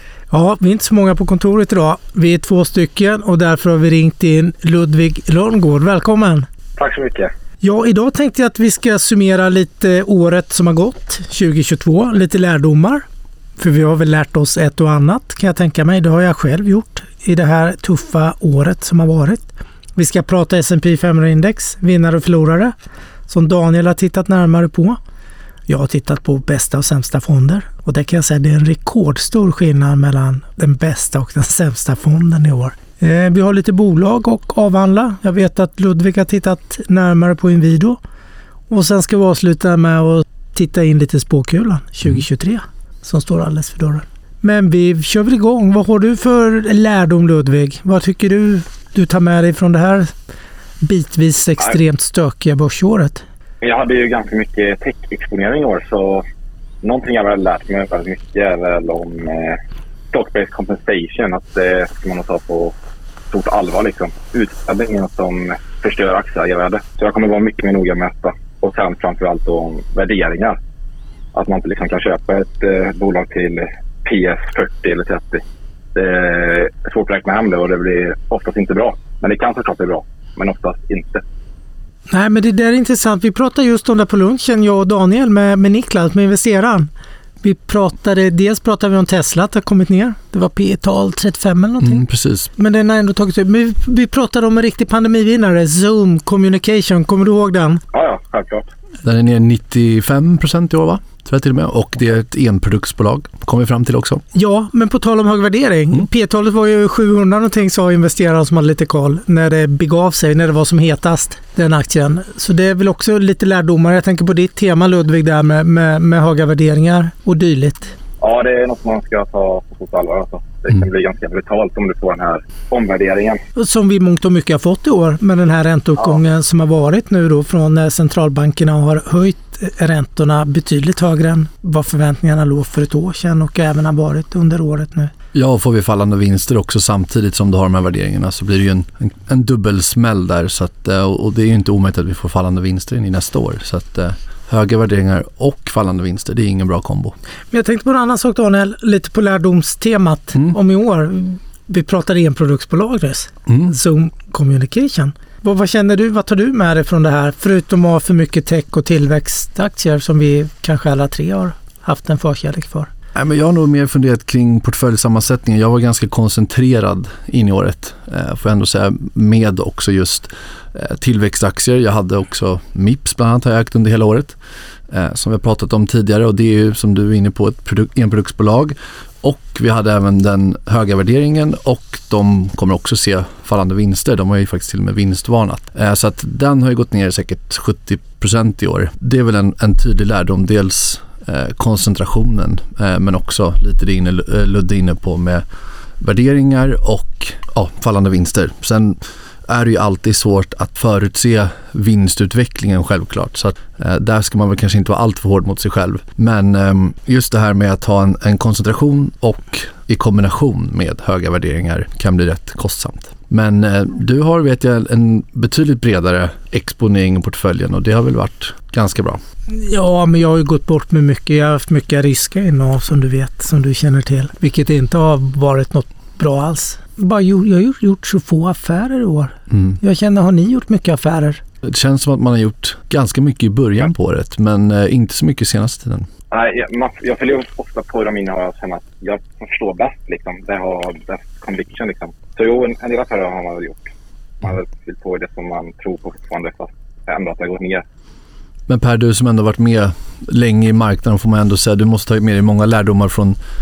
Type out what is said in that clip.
Ja, vi är inte så många på kontoret idag. Vi är två stycken och därför har vi ringt in Ludvig Rönngård. Välkommen! Tack så mycket. Ja, idag tänkte jag att vi ska summera lite året som har gått, 2022, lite lärdomar. För vi har väl lärt oss ett och annat kan jag tänka mig. Det har jag själv gjort i det här tuffa året som har varit. Vi ska prata S&P 500-index, vinnare och förlorare, som Daniel har tittat närmare på. Jag har tittat på bästa och sämsta fonder och det kan jag säga det är en rekordstor skillnad mellan den bästa och den sämsta fonden i år. Eh, vi har lite bolag och avhandla. Jag vet att Ludvig har tittat närmare på Inwido. Och sen ska vi avsluta med att titta in lite spåkulan 2023 som står alldeles för dörren. Men vi kör väl igång. Vad har du för lärdom Ludvig? Vad tycker du du tar med dig från det här bitvis extremt stökiga börsåret? Jag hade ju ganska mycket tech-exponering i år så någonting jag väl lärt mig väldigt mycket är väl om eh, stock-based compensation. Att det ska man ta på stort allvar liksom. Utställningen som förstör aktieägarvärde. Så jag kommer vara mycket mer noga med detta. Och sen framförallt då om värderingar. Att man inte liksom kan köpa ett eh, bolag till PS 40 eller 30. Det är svårt att räkna hem det och det blir oftast inte bra. Men det kan såklart bli bra, men oftast inte. Nej, men det där är intressant. Vi pratade just om det på lunchen, jag och Daniel med, med Niklas, med investeraren. Vi pratade, dels pratade vi om Tesla, att det har kommit ner. Det var P tal 35 eller någonting. Mm, precis. Men den har ändå tagit ut. Men vi, vi pratade om en riktig pandemivinnare, Zoom Communication. Kommer du ihåg den? Ja, ja, självklart. Den är ner 95 procent i år va? Tror jag till och med. Och det är ett enproduktsbolag, kom vi fram till också. Ja, men på tal om hög värdering. Mm. P-talet var ju 700 någonting sa investerare som hade lite koll när det begav sig, när det var som hetast, den aktien. Så det är väl också lite lärdomar. Jag tänker på ditt tema Ludvig där med, med, med höga värderingar och dylikt. Ja, det är något man ska ta på stort allvar. Alltså. Det kan Mm. bli ganska brutalt om du får den här omvärderingen. Som vi mångt och mycket har fått i år med den här ränteuppgången som har varit nu då från när centralbankerna har höjt räntorna betydligt högre än vad förväntningarna låg för ett år sedan och även har varit under året nu. Ja, får vi fallande vinster också samtidigt som du har de här värderingarna så blir det ju en, en, en dubbelsmäll där. Så att, eh, och det är ju inte omöjligt att vi får fallande vinster in i nästa år. Så att eh, höga värderingar och fallande vinster, det är ingen bra kombo. Men jag tänkte på en annan sak Daniel, lite på lärdomstemat Mm. om i år. Vi pratade enproduktsbolag nyss, Mm. Zoom Communication. Vad, vad känner du, vad tar du med dig från det här? Förutom att ha för mycket tech och tillväxtaktier som vi kanske alla tre har haft en förkärlek för. Nej, men jag har nog mer funderat kring portföljsammansättningen. Jag var ganska koncentrerad in i året, eh, får jag ändå säga, med också just eh, tillväxtaktier. Jag hade också Mips bland annat har jag ägt under hela året, eh, som vi har pratat om tidigare och det är ju som du är inne på ett produk- enproduktsbolag. Och vi hade även den höga värderingen och de kommer också se fallande vinster. De har ju faktiskt till och med vinstvarnat. Eh, så att den har ju gått ner säkert 70% i år. Det är väl en, en tydlig lärdom. Dels Eh, koncentrationen eh, men också lite det inne, eh, Ludde inne på med värderingar och ja, fallande vinster. Sen är det ju alltid svårt att förutse vinstutvecklingen självklart. Så att, eh, där ska man väl kanske inte vara alltför hård mot sig själv. Men ehm, just det här med att ha en, en koncentration och i kombination med höga värderingar kan bli rätt kostsamt. Men eh, du har, vet jag, en betydligt bredare exponering i portföljen och det har väl varit ganska bra. Ja, men jag har ju gått bort med mycket. Jag har haft mycket risker innehav som du vet, som du känner till. Vilket inte har varit något bra alls. Bara jag har gjort, gjort så få affärer i år. Mm. Jag känner, har ni gjort mycket affärer? Det känns som att man har gjort ganska mycket i början på året men eh, inte så mycket senaste tiden. Nej, jag, följer ofta på de innehav jag känner att jag förstår bäst. Liksom. Det har bäst conviction. Liksom. Så jo, en, en del affärer har man väl gjort. Man har väl fyllt på det som man tror på fortfarande fast ändå att det har gått ner. Men Per, du som ändå varit med länge i marknaden får man ändå säga, du måste ta med dig många lärdomar från